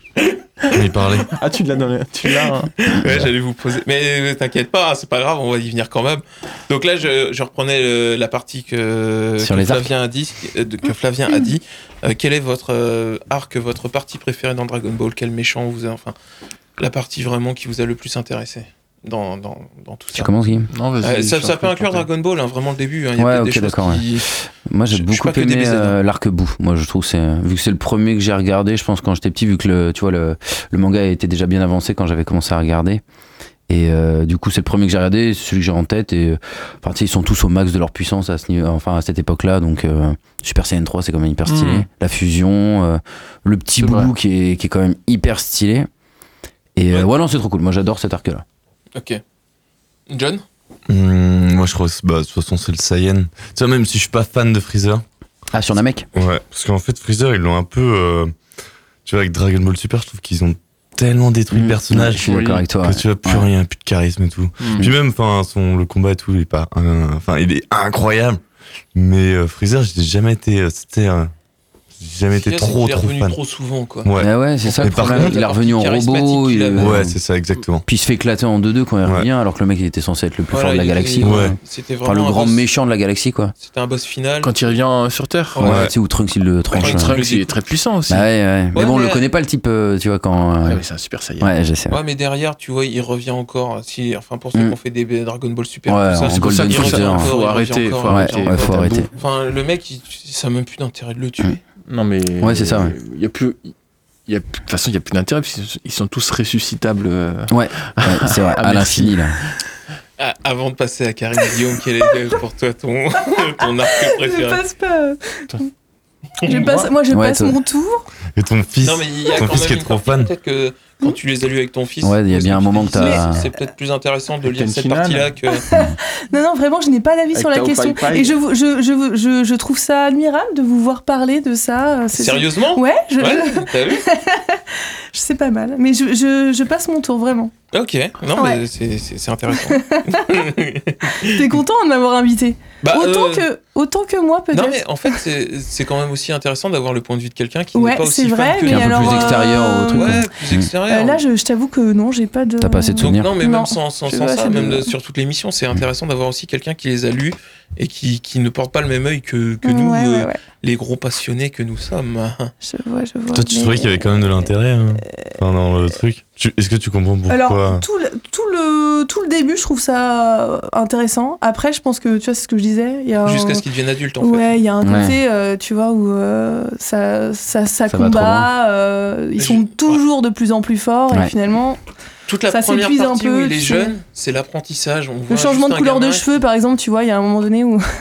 Il parlait. Ah, tu l'as dans le- Tu l'as. hein. Ouais, j'allais vous poser. Mais euh, t'inquiète pas, c'est pas grave, on va y venir quand même. Donc là, je, je reprenais euh, la partie que, Sur que les arcs. Flavien a dit. euh, de- Que Flavien a dit. Euh, quel est votre euh, arc, votre partie préférée dans Dragon Ball Quel méchant vous a, enfin, la partie vraiment qui vous a le plus intéressé dans, dans, dans tout Tu ça commences, Guillaume Non, vas-y. Euh, je suis ça, en ça peut train de inclure tenter. Dragon Ball, hein, vraiment le début. hein, il y a Ouais, peut-être des ok, choses d'accord, qui- Moi, Je- je j'ai suis beaucoup pas que aimé DBZ, hein. euh, l'arc-bout. Moi, je trouve que c'est vu que c'est le premier que j'ai regardé. Je pense quand j'étais petit, vu que le, tu vois le, le manga était déjà bien avancé quand j'avais commencé à regarder. Et euh, du coup, c'est le premier que j'ai regardé, c'est celui que j'ai en tête. Et euh, enfin, tu sais, ils sont tous au max de leur puissance à ce niveau, enfin à cette époque-là. Donc, euh, Super Saiyan 3, c'est quand même hyper stylé. Mhm. La fusion, euh, le petit C'est boubou vrai. qui est, qui est quand même hyper stylé. Et euh, ouais, non, c'est trop cool. Moi, j'adore cet arc-là. Ok. John Hum, moi je crois que c'est- bah, de toute façon c'est le Saiyan. Tu vois même si je suis pas fan de Freezer, Ah, sur Namek. Ouais, parce qu'en fait, Freezer, ils l'ont un peu. euh, Tu vois, avec Dragon Ball Super, je trouve qu'ils ont tellement détruit Mmh. le Ouais, personnage. Je suis d'accord avec toi. que tu vois plus Ouais. Mm. rien, plus de charisme et tout. Puis même, enfin, son le combat et tout, il est pas, euh, enfin, il est incroyable. Mais euh, Freezer, j'ai jamais été, euh, c'était, euh, j'ai jamais été trop trop revenu fan. trop souvent, quoi. Ouais, Ouais, ouais, c'est ça Mais le par problème. contre, Il est revenu en charismatique robot. qu'il il- avait. ouais, c'est ça exactement. Puis il se fait éclater en 2-2 quand il Ouais. revient, alors que le mec il était censé être le plus Voilà, fort de la il- galaxie. il- quoi. Ouais. C'était vraiment Enfin, le un grand boss- méchant de la galaxie, quoi. C'était un boss final. Quand il revient euh, sur Terre, Ouais. Ouais, tu sais, où Trunks il le tranche. Ouais, hein. Trunks. Trunks, il est très puissant aussi. Bah ouais, ouais. Mais Ouais, bon, on mais- le connaît pas le type, euh, tu vois, quand. Ah euh, oui, c'est un super saiyan. Ouais, je sais. Ouais, mais derrière, tu vois, il revient encore. Si, enfin, pour ceux Mm. qui ont fait des Dragon Ball Super, Ouais, tout ça, en c'est C'est pour pour ça ça Golden qu'il qu'il faut, revient Freezer, faut, encore, il revient arrêter. encore, Faut il arrêter. revient Ouais, faut encore. arrêter. Enfin, le mec, il- ça a même plus d'intérêt de le tuer. Mm. Non mais. Ouais, c'est ça, ouais. Il y a plus. il y a- De toute façon, il n'y a plus d'intérêt, puisqu'ils sont- ils sont tous ressuscitables. euh, Ouais, c'est vrai, Ah, à merci. l'infini, là. Ah, avant de passer à Karine Guillaume, quel est pour toi ton, ton arc Je préféré passe pas. Je passe, moi, je Ouais, passe toi. mon tour. Et ton fils, Non, mais il y a ton quand fils qui même est une trop partie, fan. Peut-être que quand tu les as lus avec ton fils. Ouais, il y a parce bien un tu moment t'es que t'as- dit, C'est peut-être plus intéressant de lire Captain cette Finan. partie-là que. Non, non, vraiment, je n'ai pas d'avis Avec sur la ta question. Opal Pie. Et je, vous- je, je, vous- je, je trouve ça admirable de vous voir parler de ça. euh, c'est- Sérieusement Ouais, je, Ouais, t'as vu je sais pas mal. Mais je, je, je passe mon tour, vraiment. Ok, non, Ouais. mais c'est- c'est c'est intéressant. T'es content de m'avoir invité Bah, autant, euh, que, autant que moi, peut-être. Non, mais en fait, c'est- c'est quand même aussi intéressant d'avoir le point de vue de quelqu'un qui n'est Ouais, pas c'est aussi vrai, fan que mais Qui est un peu plus alors. euh, extérieur au truc, quoi. Ouais, plus Mm. extérieur. euh, là, je, je t'avoue que non, j'ai pas de. T'as pas assez de Donc, souvenirs. non, mais Non. même sans, sans, Je sans vois, ça, ça même me- de- sur toute l'émission, Mm. c'est intéressant d'avoir aussi quelqu'un qui les a lus et qui, qui ne porte pas le même œil que, que nous, Mm, Ouais, euh, ouais, ouais. les gros passionnés que nous sommes. hein, Je vois, je vois. Toi, tu mais- trouvais qu'il y avait quand même de l'intérêt hein, enfin, dans le truc. Tu- Est-ce que tu comprends pourquoi Alors, tout le, tout, le, tout le début, je trouve ça euh, intéressant. Après, je pense que, tu vois, c'est ce que je disais. il y a un- Jusqu'à ce qu'ils deviennent adultes, en fait. Oh. Ouais, il y a un Ouais. côté, euh, tu vois, où euh, ça, ça, Ça ça, va trop combat, euh, ils sont Je- toujours de plus en plus forts, Ouais. et finalement, Toute la Ça première s'épuise un partie où peu, il est tu sais. jeune, c'est l'apprentissage. On voit le changement juste de un couleur de gamin. cheveux, par exemple, tu vois, il y a un moment donné où. Tu